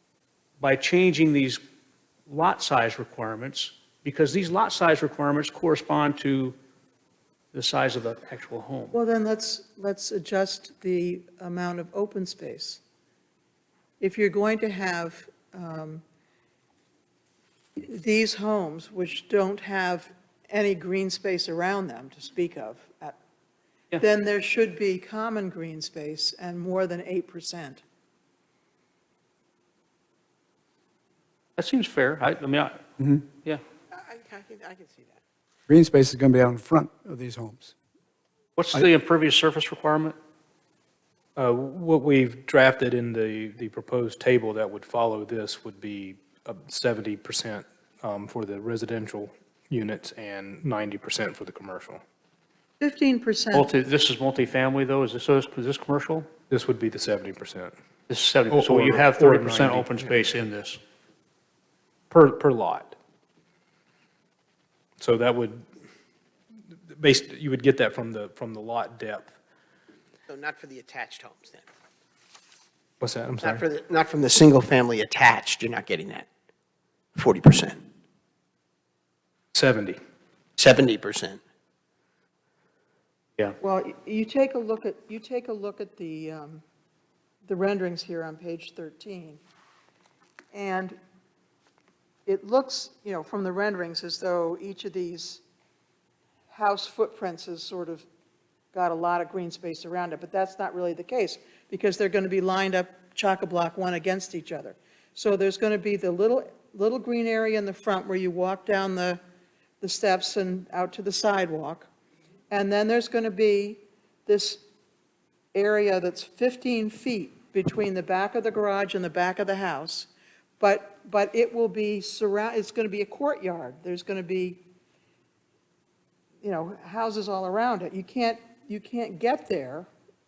by changing these lot size requirements, because these lot size requirements correspond to the size of the actual home. Well, then let's, let's adjust the amount of open space. If you're going to have um, these homes, which don't have any green space around them to speak of, uh, Yeah. then there should be common green space and more than 8%. That seems fair. I, I mean, I, yeah. I, I I can, I can see that. Green space is going to be out in front of these homes. What's the impervious surface requirement? Uh, What we've drafted in the, the proposed table that would follow this would be up 70% um, for the residential units and 90% for the commercial. 15%, Multi, this is multifamily though, is this, so is this commercial? This would be the 70% This is 70, so Or- you have or 30% 90, open space in this. per, per lot. So that would, based, you would get that from the, from the lot depth. So not for the attached homes then? What's that? I'm Not for sorry. the, not from the single-family attached, you're not getting that. 40%, 70. 70%. Yeah. well, y- you take a look at, you take a look at the, um, the renderings here on page 13. And it looks, you know, from the renderings, as though each of these house footprints has sort of got a lot of green space around it, but that's not really the case, because they're going to be lined up chock-a-block one against each other. So there's going to be the little, little green area in the front where you walk down the, the steps and out to the sidewalk. And then there's going to be this area that's 15 feet between the back of the garage and the back of the house, but, but it will be surround, it's going to be a courtyard. There's going to be, you know, houses all around it. You can't, you can't get there